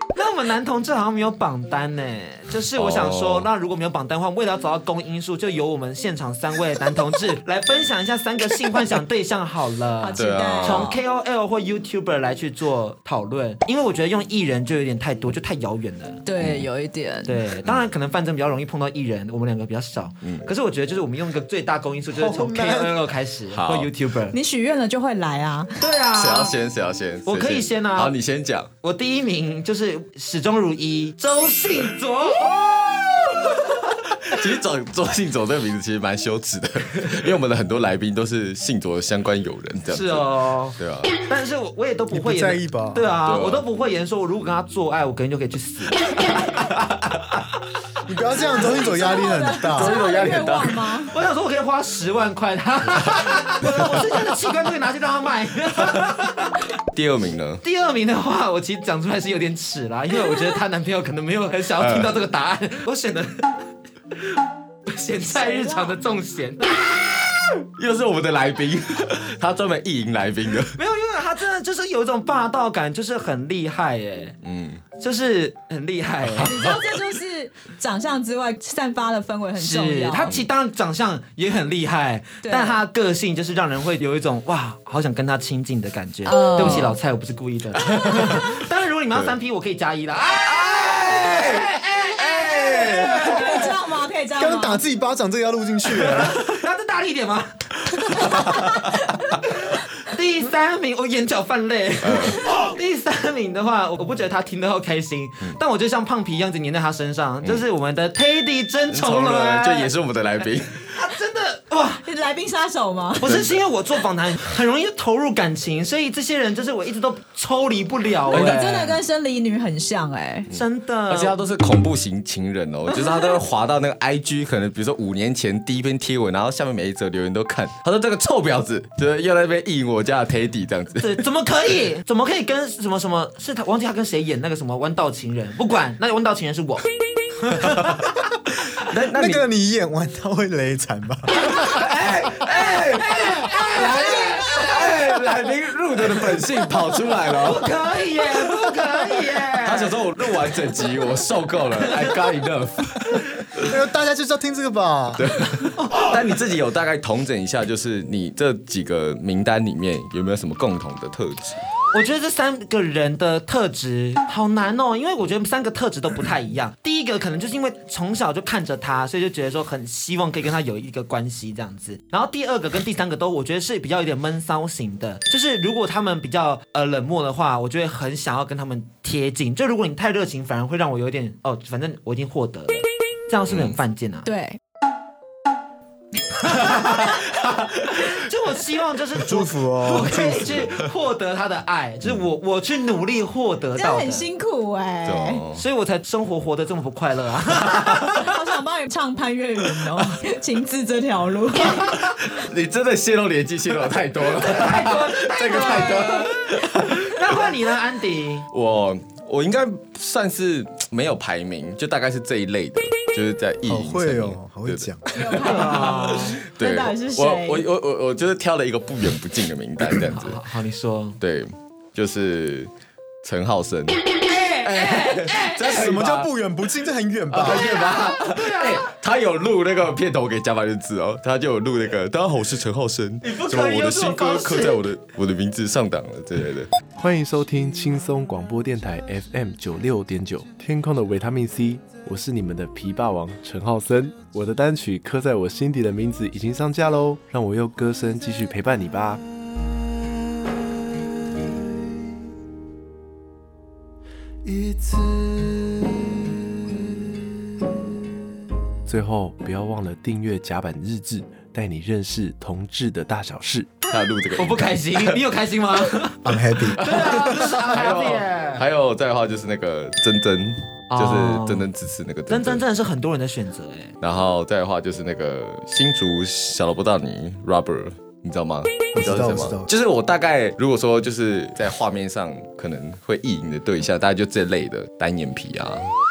那我们男同志好像没有榜单呢，就是我想说哦那如果没有榜单的话，为了要找到公因数，就由我们现场三位男同志来分享一下三个性幻想对象好了。期待啊哦从 KOL 或 YouTuber 来去做讨论，因为我觉得用艺人就有点太多，就太遥远了。对，有一点。对，当然可能范正比较容易碰到艺人，我们两个比较少。可是我觉得就是我们用一个最大公因数，就是从好 KOL 开始，好或 YouTuber。你许愿了就会来啊！对啊，谁要先谁要先，我谁可以先啊好，你先讲，我第一名就是始终如一，周信卓。其实找周信卓这个名字其实蛮羞耻的，因为我们的很多来宾都是信卓相关友人这样子，是，哦，对啊，但是我我也都不会你演，不在意吧对啊，对啊我都不会演，说我如果跟他做爱，我可能就可以去死。你不要这样，周星走压力很周 大星。有压力很大愿望吗？我想说，我可以花十万块，他 我我身上的器官都可以拿去让他 卖。第二名呢？第二名的话，我其实讲出来是有点耻啦，因为我觉得她男朋友可能没有很想要听到这个 答案，我选的咸菜日常的重咸。又是我们的来 宾，他专门意淫来宾的。 没有，因为他真的就是有一种霸道感，就是很厉害耶，嗯，就是很厉害耶。你知道这就是长相之外散发的氛围很重是要。他其实当然长相也很厉害，对但他个性就是让人会有一种哇，好想跟他亲近的感觉。哦对不起，老蔡，我不是故意 的。当然，如果你们要三 P，我可以加一啦。啊可以这样吗？可以这样吗？刚刚打自己巴掌，这个要录进去了。那再大力一点吗？ 第三名，我眼角泛泪。嗯第三名的话，我我不觉得他听得到开心，但我就像胖皮一样子粘在他身嗯上，就是我们的 Teddy 真 从嗯虫了了，就也是我们的来宾，他真的哇。你 来宾杀手吗？ 不是，是因为我做访谈很容易就投入感情，所以这些人就是我一直都抽离不了、而你且哎，真的跟生理女很像哎、真的，而且他都是恐怖型情人哦，就是他都会滑到那 个 IG，可能比如说五年前第一篇贴文，然后下面每一则留言都看，他说这个臭婊子，就是又在那边意淫我家的 Teddy 这样子。 对，怎么可以？怎么可以跟什么什么？是他忘记他跟谁演那个什么弯道情人？不管，那个弯道情人是 我。哎那那那你个你演完他会累惨吧？哎哎，来宾入德的本性跑出来了不哦。可以耶，不可以 他想耶！说，我录完整集，我受够了，I got enough。哎呦大家就是要听这个吧？对，但你自己有大概统整一下，就是你这几个名单里面有没有什么共同的特质？我觉得这三个人的特质好难哦，因为我觉得三个特质都不太一样。第一个可能就是因为从小就看着他，所以就觉得说很希望可以跟他有一个关系这样子。然后第二个跟第三个都我觉得是比较有点闷骚型的，就是如果他们比较呃冷漠的话，我就会很想要跟他们贴近。就如果你太热情，反而会让我有点哦，反正我已经获得了， 这样是不是很犯贱啊？对，就我希望就是祝福我哦。可以去获得他的爱，就是我我去努力获得这到样的很，辛苦哎、哦，所以我才生活活得这么不快乐啊！好想帮你唱潘越云哦，情字这条路。你真的泄露年纪泄露太多了，太多， 这个太多了。那换你呢，安迪？我我应该算是没有排名，就大概是这一类的，就是在意淫好上会面哦，好会。讲。啊对对对，那到底是谁我我我我我就是挑了一个不远不近的名单这样子好，好，你说。对，就是陈浩生。哎这 什么叫不远不近？这很远吧？哎远吧？对，啊他有录那个片头给加班日志哦，他就有录那个。大家好，我是陈浩生不，可以什么我用这的种新歌方式刻在我的我的名字上档了之类的。欢迎收听轻松广播电台 FM 九六点九，天空的维他命 C，我是你们的皮霸王陈浩森。我的单曲《刻在我心底的名字》已经上架喽，让我用歌声继续陪伴你吧。一次，最后，不要忘了订阅甲板日志，带你认识同志的大小事。他有录这个，哎我不开心，你有开心吗？ I'm happy。啊 还有还有再的话就是那个珍珍，哦就是真真只吃那个真真珍珍。真的是很多人的选择哎，然后再的话就是那个新竹小萝卜大泥 Rubber。你知道吗？你知道我嗯知道是谁我知吗道？就是我大概如果说就是在画面上可能会意淫的对象，大概就这类的单眼皮啊。